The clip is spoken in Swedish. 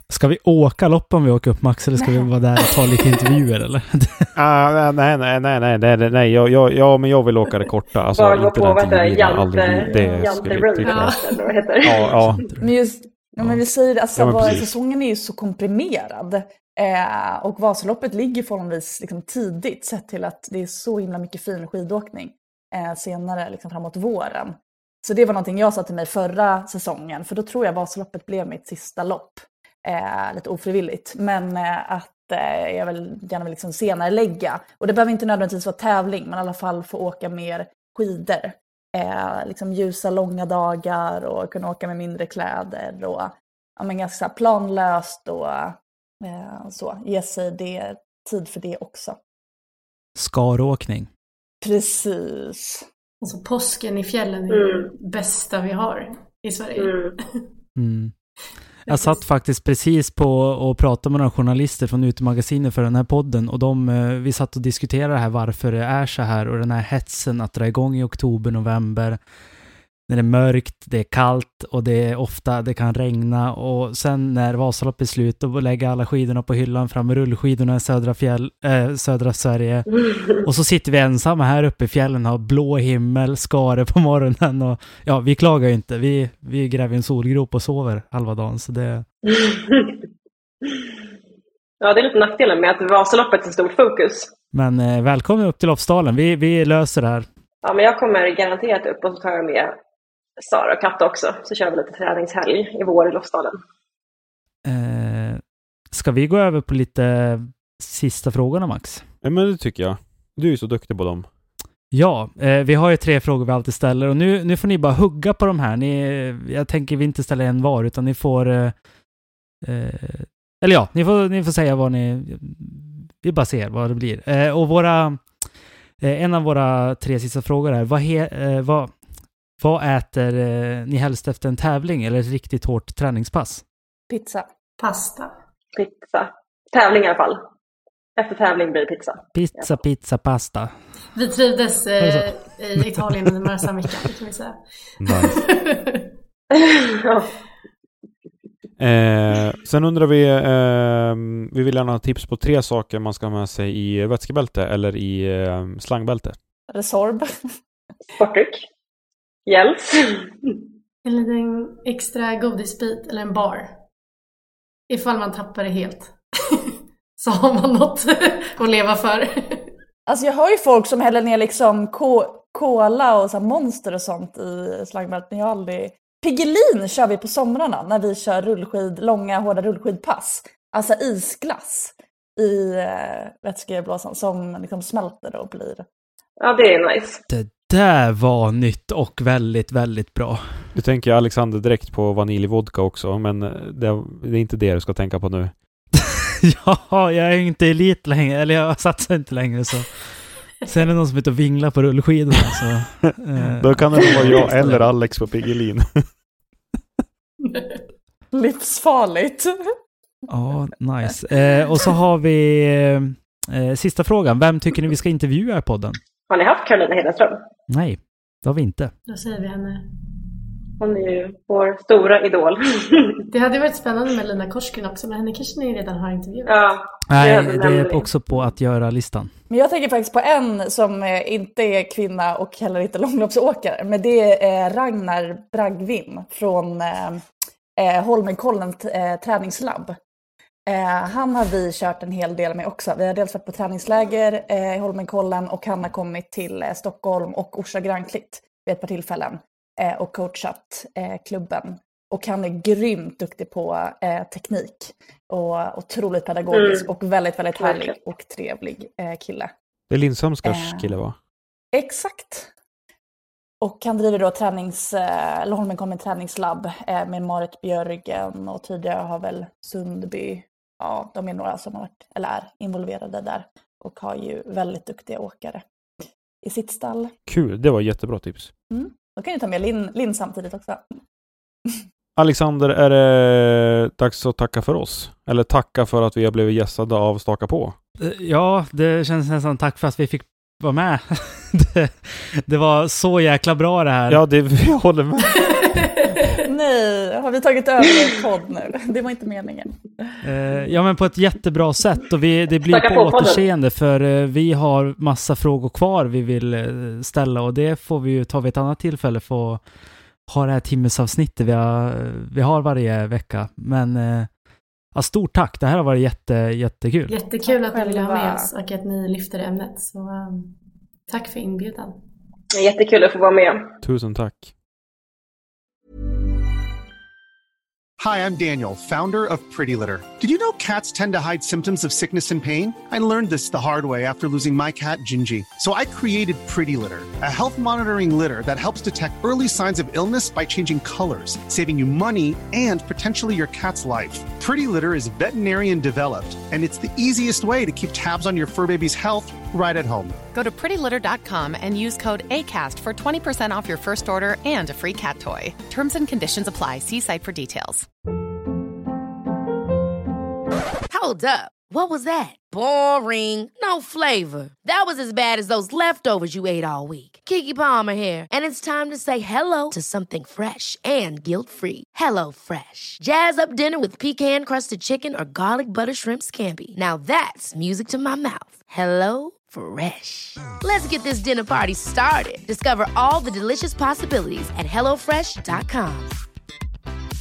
Ska vi åka lopp om vi åker upp Max eller ska vi vara där och ta lite intervjuer eller? Ah, nej, nej, nej, nej, nej, nej, nej, jag, jag, ja, men jag vill åka det korta. Alltså, Bara gå inte på, vad heter det, Jante, det Road eller vad heter det? Ja, ja. Men just, ja, men vi säger alltså Ja, precis. säsongen är ju så komprimerad. Eh, och Vasaloppet ligger förhållandevis liksom, tidigt sett till att det är så himla mycket fin skidåkning eh, senare liksom, framåt våren. Så det var någonting jag sa till mig förra säsongen, för då tror jag Vasaloppet blev mitt sista lopp. Eh, lite ofrivilligt. Men eh, att eh, jag vill gärna vill liksom senare lägga. Och det behöver inte nödvändigtvis vara tävling, men i alla fall få åka mer skidor. Eh, liksom ljusa långa dagar och kunna åka med mindre kläder och ja, men ganska planlöst och eh, så. Ge sig det, tid för det också. Skaråkning. Precis. Alltså påsken i fjällen är Mm. det bästa vi har i Sverige. Mm. Mm. Jag satt faktiskt precis på och pratade med några journalister från Utemagasinet för den här podden och de, eh, vi satt och diskuterade här varför det är så här och den här hetsen att dra igång i oktober, november när det är mörkt, det är kallt och det är ofta, det kan regna och sen när Vasaloppet är slut då lägger alla skidorna på hyllan fram med rullskidorna i södra, fjäll, äh, södra Sverige och så sitter vi ensamma här uppe i fjällen och har blå himmel, skare på morgonen och ja, vi klagar ju inte. Vi, vi gräver en solgrop och sover halva dagen så det... Ja, det är lite nackdelen med att Vasaloppet är stort fokus. Men eh, välkommen upp till Lofsdalen. Vi, vi löser det här. Ja, men jag kommer garanterat upp och så tar jag med Sara och Katta också. Så kör vi lite träningshelg i vår i Lofsdalen. Eh, ska vi gå över på lite sista frågorna Max? Ja, men det tycker jag. Du är ju så duktig på dem. Ja, eh, vi har ju tre frågor vi alltid ställer och nu, nu får ni bara hugga på de här. Ni, jag tänker vi inte ställer en var utan ni får... Eh, eh, eller ja, ni får, ni får säga vad ni... Vi bara ser vad det blir. Eh, och våra... Eh, en av våra tre sista frågor är vad, he, eh, vad, vad äter eh, ni helst efter en tävling eller ett riktigt hårt träningspass? Pizza. Pasta. Pizza. Tävling i alla fall. Efter tävling blir det pizza. Pizza, pizza, pasta. Vi trivdes eh, i Italien under Marsa-veckan, det kan vi säga. Ja. Eh, sen undrar vi, eh, vi vill gärna ha tips på tre saker man ska ha med sig i vätskebälte eller i eh, slangbälte. Resorb. Sportdryck. Gels. En liten extra godisbit eller en bar. Ifall man tappar det helt. Så har man något att leva för. Alltså jag hör ju folk som häller ner liksom ko- cola och så monster och sånt i slangbältet. men Jag har aldrig... Piggelin kör vi på somrarna när vi kör rullskid, långa hårda rullskidpass. Alltså isglass i eh, vätskeblåsan som liksom smälter och blir... Ja, det är nice. Det där var nytt och väldigt, väldigt bra. Du tänker Alexander direkt på vaniljvodka också, men eh, det, det är inte det du ska tänka på nu. ja, jag är inte elit längre, eller jag satsar inte längre så. Sen är det någon som är ute och vinglar på rullskidorna så... eh, Då kan det vara jag eller Alex på Piggelin. Livsfarligt. Ja, nice. Eh, och så har vi eh, sista frågan. Vem tycker ni vi ska intervjua i podden? Har ni haft Carolina Hedenström? Nej, det har vi inte. Då säger vi henne. Hon är ju vår stora idol. Det hade varit spännande med Lina Korsgren också, men henne kanske ni redan har intervjuat. Ja, Nej, det är också på att göra-listan. Men jag tänker faktiskt på en som eh, inte är kvinna och heller inte långloppsåkare. Men det är Ragnar Bragvim från eh, eh, Holmenkollen eh, träningslabb. Eh, han har vi kört en hel del med också. Vi har dels varit på träningsläger eh, i Holmenkollen och han har kommit till eh, Stockholm och Orsa Granklitt vid ett par tillfällen eh, och coachat eh, klubben. Och han är grymt duktig på eh, teknik och otroligt pedagogisk Mm. och väldigt, väldigt härlig Verkligen. och trevlig eh, kille. Det är Lindsamskars Eh. kille va? Exakt. Och han driver då tränings, eh, eller Holmenkollen träningslabb eh, med Marit Björgen och tidigare har väl Sundby, ja de är några som har varit, eller är involverade där och har ju väldigt duktiga åkare i sitt stall. Kul, det var jättebra tips. Mm. Då kan ju ta med Linn, Linn samtidigt också. Alexander, är det dags att tacka för oss? Eller tacka för att vi har blivit gästade av Staka på? Eh, Ja, det känns nästan tack för att vi fick vara med. det, det var så jäkla bra det här. Ja, det, jag håller med. Nej, har vi tagit över er podd nu? Det var inte meningen. Eh, ja, men på ett jättebra sätt och vi, det blir Tacka på på återseende för eh, vi har massa frågor kvar vi vill eh, ställa och det får vi ju ta vid ett annat tillfälle för att ha det här timmesavsnittet vi har, vi har varje vecka. Men Ja, stort tack. Det här har varit jätte, jättekul. Jättekul att ni ville ha med oss och att ni lyfter ämnet. Så um, tack för inbjudan. Jättekul att få vara med. Tusen tack. Hi, I'm Daniel, founder of Pretty Litter. Did you know cats tend to hide symptoms of sickness and pain? I learned this the hard way after losing my cat, Gingy. So I created Pretty Litter, a health monitoring litter that helps detect early signs of illness by changing colors, saving you money and potentially your cat's life. Pretty Litter is veterinarian developed, and it's the easiest way to keep tabs on your fur baby's health right at home. Go to prettylitter.com and use code ACAST for 20% off your first order and a free cat toy. Terms and conditions apply. See site for details. Hold up. What was that? Boring. No flavor. That was as bad as those leftovers you ate all week. Kiki Palmer here, and it's time to say hello to something fresh and guilt-free. Hello Fresh. Jazz up dinner with pecan-crusted chicken or garlic butter shrimp scampi. Now that's music to my mouth. Hello Fresh. Let's get this dinner party started. Discover all the delicious possibilities at hellofresh.com.